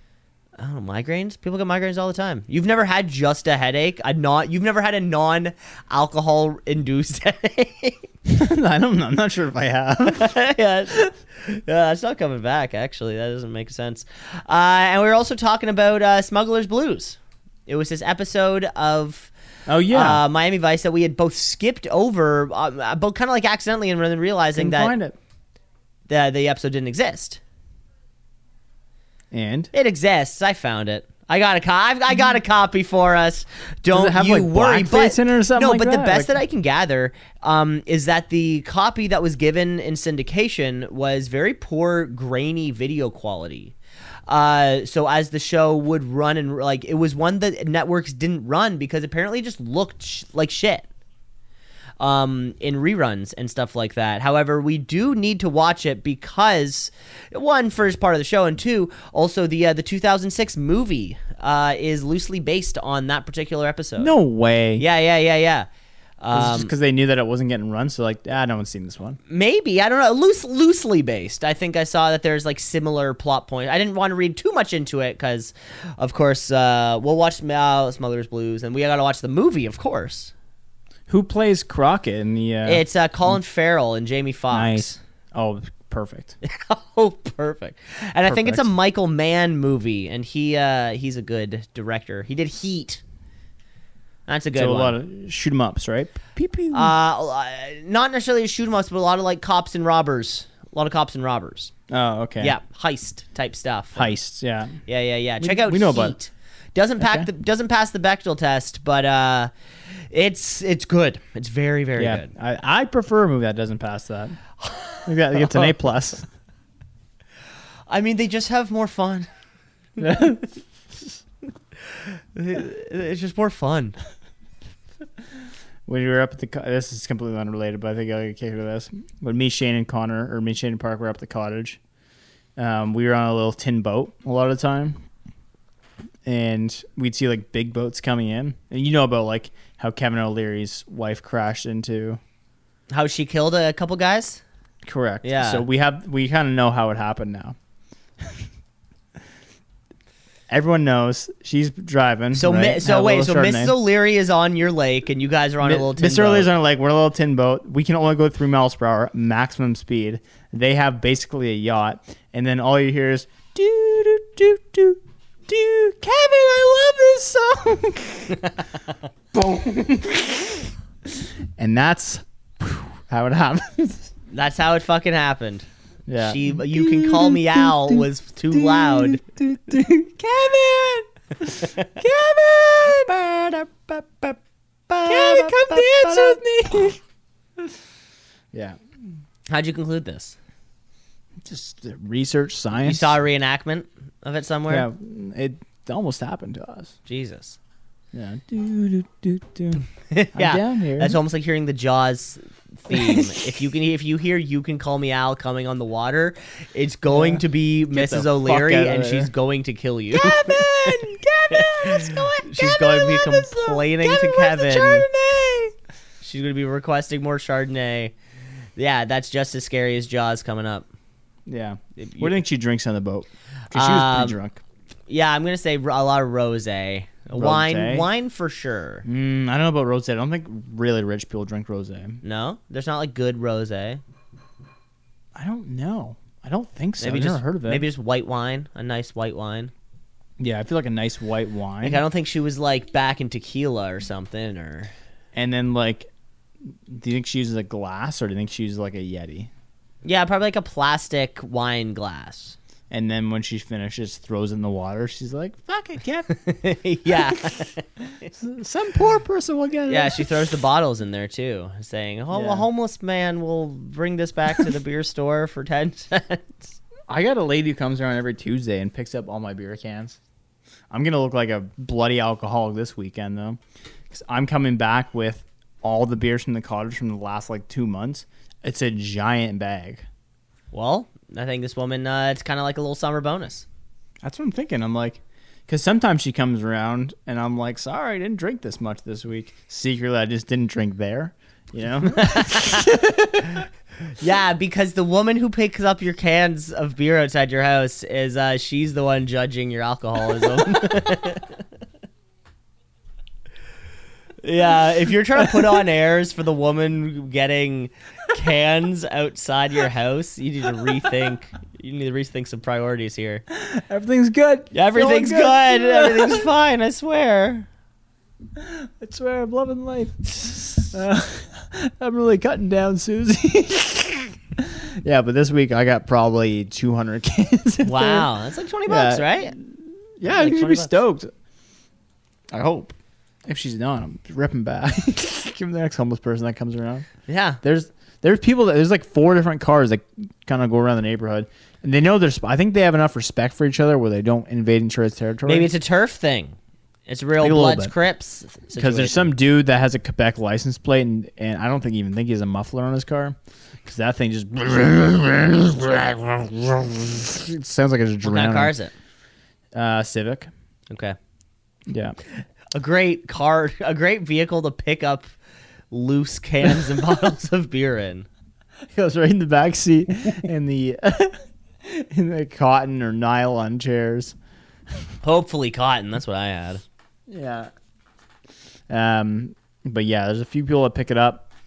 I don't know, Oh, migraines? People get migraines all the time. You've never had just a headache, a non you've never had a non alcohol induced headache. I don't know. I'm not sure if I have. yeah, yeah, it's not coming back, actually. That doesn't make sense. Uh, and we were also talking about uh, Smuggler's Blues. It was this episode of oh yeah. uh, Miami Vice that we had both skipped over, uh, but kind of like accidentally, and then realizing Didn't find that it. the, the episode didn't exist. And It exists. I found it. I got a co- I've, I got a copy for us. Don't have, you like, worry. blackface But in it or something no, like but the that? best Like- that I can gather um, is that the copy that was given in syndication was very poor, grainy video quality. Uh, so as the show would run and like it was one that networks didn't run because apparently it just looked sh- like shit um, in reruns and stuff like that. However, we do need to watch it because one, for his part of the show, and two, also the uh, the 2006 movie uh, is loosely based on that particular episode. no way. Yeah, yeah, yeah, yeah. It's Um, just because they knew that it wasn't getting run, so like, ah, no one's seen this one. maybe I don't know. Loose, loosely based. I think I saw that there's like similar plot point. I didn't want to read too much into it because, of course, uh, we'll watch uh, Smuggler's Blues and we got to watch the movie, of course. Who plays Crockett in the? Uh, It's uh, Colin Farrell and Jamie Foxx. nice. Oh, perfect. Oh, perfect. And I think it's a Perfect. Michael Mann movie, and he uh, he's a good director. He did Heat. That's a good so a one. lot of shoot 'em ups, right? Pew, pew. uh, not necessarily shoot 'em ups, but a lot of like cops and robbers A lot of cops and robbers. Oh, okay. Yeah, heist type stuff. Heists. Yeah. Yeah, yeah, yeah. We- Check out we know Heat. about Doesn't pack Okay. the doesn't pass the Bechtel test, but uh, it's it's good. It's very very yeah. good. I, I prefer a movie that doesn't pass that. Yeah, it's an A plus. I mean, they just have more fun. It's just more fun. when we were up at the co- this is completely unrelated, but I think I'll get kicked with this. When me, Shane, and Connor, or me, Shane, and Park were up at the cottage, um, we were on a little tin boat a lot of the time, and we'd see like big boats coming in, and you know about like how Kevin O'Leary's wife crashed into. How she killed a couple guys? Correct. Yeah. So we have we kind of know how it happened now. Everyone knows she's driving. So right? mi- Had so a wait, little so Chardonnay. Mrs. O'Leary is on your lake, and you guys are on a Mi- little. Tin Mr. O'Leary's boat. on a lake. We're a little tin boat. We can only go three miles per hour, maximum speed. They have basically a yacht, and then all you hear is do do do do do. Kevin, I love this song. Boom. and that's how it happens. That's how it fucking happened. Yeah. She, you can call me Al was too loud. Kevin. Kevin. Kevin, come dance with me. yeah. How'd you conclude this? Just the research, science. You saw a reenactment of it somewhere? Yeah, mm, it almost happened to us. Jesus. Yeah. Do, do, do, do. yeah. down here. That's almost like hearing the Jaws theme. if you can, if you hear "You Can Call Me Al" coming on the water, it's going Yeah. to be the Mrs. fuck O'Leary, outta and there. she's going to kill you. Kevin, Kevin, what's going? She's going to be complaining to Kevin. Chardonnay? She's going to be requesting more Chardonnay. Yeah, that's just as scary as Jaws coming up. Yeah. If you- What do you think she drinks on the boat? 'Cause she was Um, pretty drunk. Yeah, I'm going to say a lot of rosé. Wine, Rosé? wine for sure. Mm, I don't know about rosé. I don't think really rich people drink rosé. No, there's not like good rosé. I don't know. I don't think so. Maybe I've just never heard of it. maybe just white wine, a nice white wine. yeah, I feel like a nice white wine, Like I don't think she was like back in tequila or something or and then like, do you think she uses a glass or do you think she uses like a yeti? Yeah, probably like a plastic wine glass. And then when she finishes, throws it in the water. She's like, "Fuck it, Kevin." yeah. Some poor person will get it. Yeah, she throws the bottles in there too, saying, "Oh, Yeah. a homeless man will bring this back to the beer store for 10 cents." I got a lady who comes around every Tuesday and picks up all my beer cans. I'm gonna look like a bloody alcoholic this weekend though, because I'm coming back with all the beers from the cottage from the last like two months. It's a giant bag. Well, I think this woman uh, it's kind of like a little summer bonus. That's what I'm thinking. I'm like, because sometimes she comes around and I'm like, "Sorry, I didn't drink this much this week." Secretly, I just didn't drink there. You know? Yeah, because the woman who picks up your cans of beer outside your house is uh, she's the one judging your alcoholism. yeah, if you're trying to put on airs for the woman getting cans outside your house, you need to rethink. You need to rethink some priorities here. Everything's good. Everything's Feeling good. Everything's fine. I swear. I swear I'm loving life. Uh, I'm really cutting down, Susie. yeah, but this week I got probably 200 kids. Wow, that's like twenty bucks, Yeah. right? yeah, I'm Like gonna 20 be bucks. stoked. I hope. If she's not, I'm ripping back. Give him the next homeless person that comes around. Yeah. There's there's people that there's like four different cars that kind of go around the neighborhood, and they know there's. I think they have enough respect for each other where they don't invade each other's territory. Maybe it's a turf thing. It's real Maybe a little Bloods bit. Crips. because there's situation. some dude that has a Quebec license plate, and, and I don't think even think he has a muffler on his car, because that thing just it sounds like it's drowning. What kind of car is it? Uh, Civic. Okay. Yeah, a great car, a great vehicle to pick up loose cans and bottles of beer in. he was right in the back seat in the in the cotton or nylon chairs. Hopefully cotton. That's what I had. Yeah. Um, but yeah, there's a few people that pick it up.